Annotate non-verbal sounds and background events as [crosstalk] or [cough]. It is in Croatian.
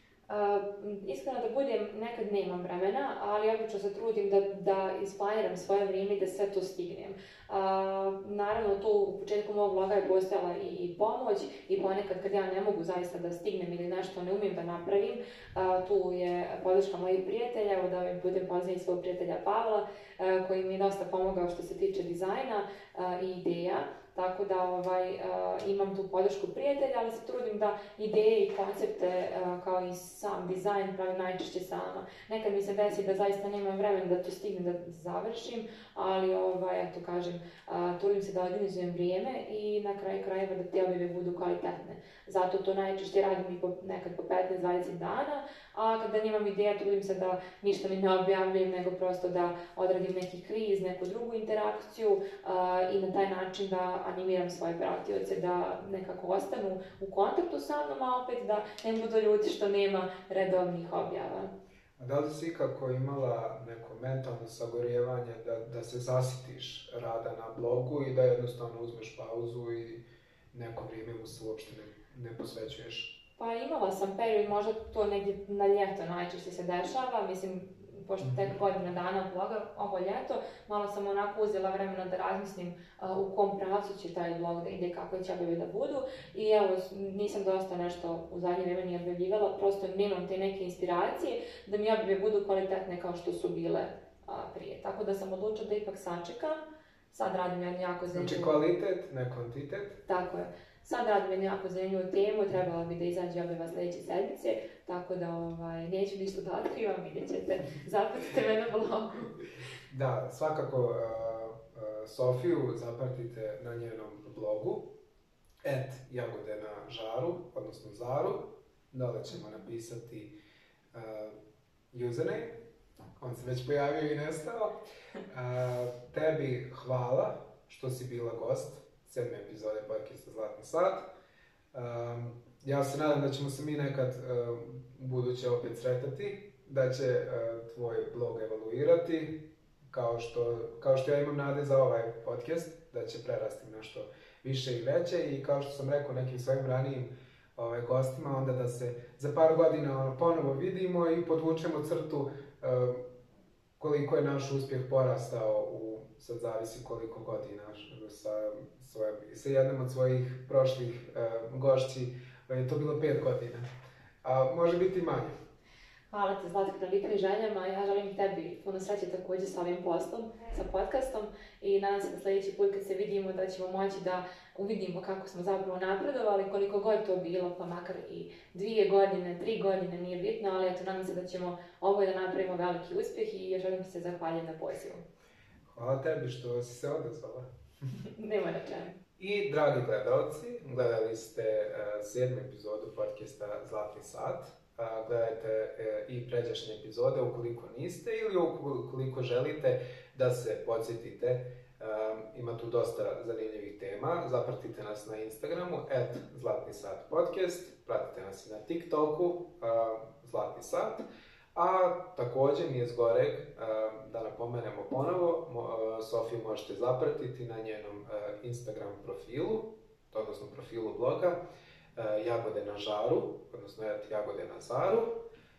Uh, iskreno da budem, nekad nemam vremena, ali obično se trudim da, da isplaniram svoje vrijeme i da sve to stignem. Uh, naravno, tu u početku mog vloga je postojala i pomoć i ponekad kad ja ne mogu zaista da stignem ili nešto ne umijem da napravim, uh, tu je podrška mojih prijatelja, evo da ovim putem svog prijatelja Pavla, koji mi je dosta pomogao što se tiče dizajna i ideja. Tako da ovaj, uh, imam tu podršku prijatelja, ali se trudim da ideje i koncepte uh, kao i sam dizajn pravim najčešće sama. Nekad mi se desi da zaista nemam vremena da to stignem da završim, ali ovaj, eto kažem, uh, trudim se da organizujem vrijeme i na kraju krajeva da te objave budu kvalitetne. Zato to najčešće radim i po, nekad po 15-20 dana, a kada nemam ideja trudim se da ništa ni ne objavljujem, nego prosto da odradim neki kriz, neku drugu interakciju i na taj način da animiram svoje pratioce da nekako ostanu u kontaktu sa mnom, a opet da ne budu ljuti što nema redovnih objava. A da li si ikako imala neko mentalno sagorijevanje da, da se zasitiš rada na blogu i da jednostavno uzmeš pauzu i neko vrijeme mu se uopšte ne, ne posvećuješ? Pa imala sam period, možda to negdje na ljeto najčešće se dešava, mislim, pošto tek godina dana bloga, ovo ljeto, malo sam onako uzela vremena da razmislim a, u kom pravcu će taj blog da ide, kako će objave da budu i evo, nisam dosta nešto u zadnje vrijeme ni objavljivala, prosto nemam te neke inspiracije da mi objave budu kvalitetne kao što su bile a, prije. Tako da sam odlučila da ipak sačekam, sad radim jednu jako zanimljivu... Znači kvalitet, ne kvantitet. Tako je. Sad radim jednu jako zanimljivu temu, trebala bi da izađe objava sljedeće sedmice, tako da ovaj, neću ništa da otkrivam, vidjet ćete. Zapratite me na blogu. Da, svakako uh, Sofiju zapratite na njenom blogu et jagode na žaru, odnosno zaru. Dole ćemo napisati uh, username. On se već pojavio i nestao. Uh, tebi hvala što si bila gost sedme epizode podcasta Zlatni sat. Um, ja se nadam da ćemo se mi nekad uh, u buduće opet sretati, da će uh, tvoj blog evaluirati, kao što, kao što ja imam nade za ovaj podcast, da će prerasti nešto više i veće i kao što sam rekao nekim svojim ranijim ovaj, gostima, onda da se za par godina ono, ponovo vidimo i podvučemo crtu um, koliko je naš uspjeh porastao u sad zavisi koliko godina, sa, svojim, sa jednom od svojih prošlih uh, gošći je to bilo pet godina. A može biti manje. Hvala ti Zlatko na lijepim željama. Ja želim tebi puno sreće također sa ovim postom, sa podcastom i nadam se da sljedeći put kad se vidimo da ćemo moći da uvidimo kako smo zapravo napredovali, koliko god to bilo, pa makar i dvije godine, tri godine, nije bitno, ali eto, nadam se da ćemo ovo da napravimo veliki uspjeh i ja želim se zahvaliti na pozivu. Hvala tebi što si se odazvala. [laughs] Nema na čemu. I dragi gledalci, gledali ste uh, sedmu epizodu podcasta Zlatni sat. Uh, gledajte uh, i pređašnje epizode ukoliko niste ili ukoliko želite da se podsjetite Um, ima tu dosta zanimljivih tema. Zapratite nas na Instagramu, at Zlatni sat podcast. Pratite nas i na TikToku, Zlatni sat. A također nije zgoreg uh, da napomenemo ponovo, uh, Sofiju možete zapratiti na njenom uh, Instagram profilu, odnosno profilu bloga Jagode na žaru, odnosno Jagode na zaru.